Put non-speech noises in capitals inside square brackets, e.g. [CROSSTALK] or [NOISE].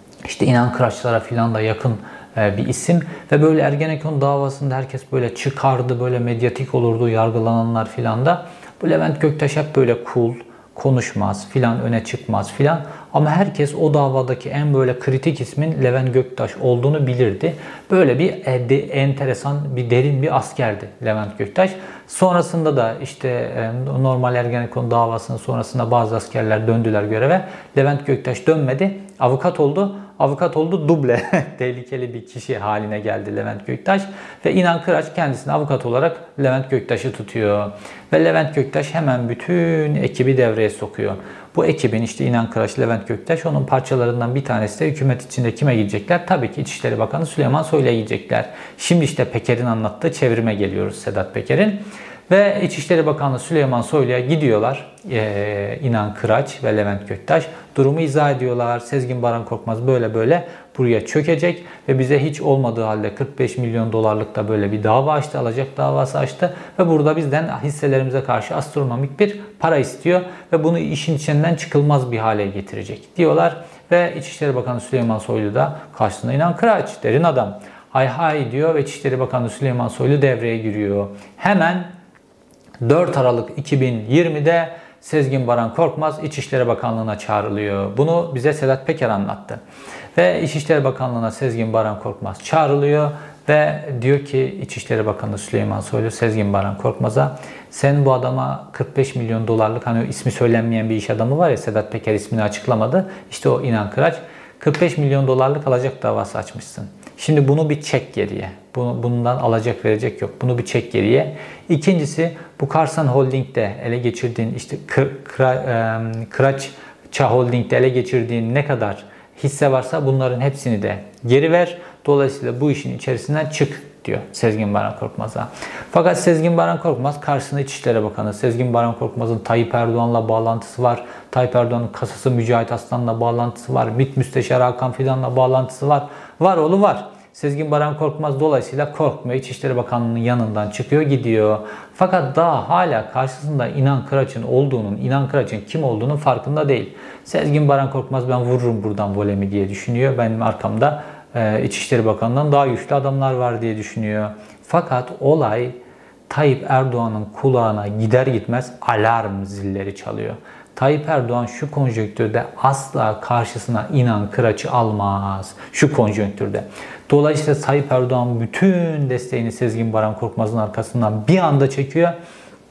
İşte İnan Kıraçlara filan da yakın e, bir isim ve böyle Ergenekon davasında herkes böyle çıkardı, böyle medyatik olurdu yargılananlar filan da. Bu Levent Göktaş hep böyle cool, konuşmaz filan öne çıkmaz filan ama herkes o davadaki en böyle kritik ismin Levent Göktaş olduğunu bilirdi. Böyle bir e, enteresan bir derin bir askerdi Levent Göktaş. Sonrasında da işte e, normal Ergenekon davasının sonrasında bazı askerler döndüler göreve. Levent Göktaş dönmedi. Avukat oldu. Avukat oldu duble. [LAUGHS] Tehlikeli bir kişi haline geldi Levent Göktaş. Ve İnan Kıraç kendisini avukat olarak Levent Göktaş'ı tutuyor. Ve Levent Göktaş hemen bütün ekibi devreye sokuyor. Bu ekibin işte İnan Kıraç, Levent Göktaş onun parçalarından bir tanesi de hükümet içinde kime gidecekler? Tabii ki İçişleri Bakanı Süleyman Soylu'ya gidecekler. Şimdi işte Peker'in anlattığı çevirime geliyoruz Sedat Peker'in. Ve İçişleri Bakanı Süleyman Soylu'ya gidiyorlar. Ee, İnan Kıraç ve Levent Göktaş durumu izah ediyorlar. Sezgin Baran Korkmaz böyle böyle buraya çökecek ve bize hiç olmadığı halde 45 milyon dolarlık da böyle bir dava açtı, alacak davası açtı ve burada bizden hisselerimize karşı astronomik bir para istiyor ve bunu işin içinden çıkılmaz bir hale getirecek diyorlar ve İçişleri Bakanı Süleyman Soylu da karşısında inan Kıraç derin adam hay hay diyor ve İçişleri Bakanı Süleyman Soylu devreye giriyor. Hemen 4 Aralık 2020'de Sezgin Baran Korkmaz İçişleri Bakanlığı'na çağrılıyor. Bunu bize Sedat Peker anlattı. Ve İçişleri Bakanlığı'na Sezgin Baran Korkmaz çağrılıyor ve diyor ki İçişleri Bakanı Süleyman Soylu Sezgin Baran Korkmaz'a sen bu adama 45 milyon dolarlık hani ismi söylenmeyen bir iş adamı var ya Sedat Peker ismini açıklamadı. İşte o İnan Kıraç 45 milyon dolarlık alacak davası açmışsın. Şimdi bunu bir çek geriye. Bunu, bundan alacak verecek yok. Bunu bir çek geriye. İkincisi bu Karsan Holding'de ele geçirdiğin işte Kıraç Ça Holding'de ele geçirdiğin ne kadar hisse varsa bunların hepsini de geri ver. Dolayısıyla bu işin içerisinden çık diyor Sezgin Baran Korkmaz'a. Fakat Sezgin Baran Korkmaz karşısında İçişleri Bakanı. Sezgin Baran Korkmaz'ın Tayyip Erdoğan'la bağlantısı var. Tayyip Erdoğan'ın kasası Mücahit Aslan'la bağlantısı var. MİT Müsteşarı Hakan Fidan'la bağlantısı var. Var oğlu var. Sezgin Baran Korkmaz dolayısıyla korkmuyor. İçişleri Bakanlığı'nın yanından çıkıyor gidiyor. Fakat daha hala karşısında İnan Kıraç'ın olduğunun, İnan Kıraç'ın kim olduğunun farkında değil. Sezgin Baran Korkmaz ben vururum buradan volemi diye düşünüyor. Benim arkamda e, İçişleri Bakanlığı'ndan daha güçlü adamlar var diye düşünüyor. Fakat olay Tayyip Erdoğan'ın kulağına gider gitmez alarm zilleri çalıyor. Tayyip Erdoğan şu konjonktürde asla karşısına inan kıraçı almaz. Şu konjonktürde. Dolayısıyla Tayyip Erdoğan bütün desteğini Sezgin Baran Korkmaz'ın arkasından bir anda çekiyor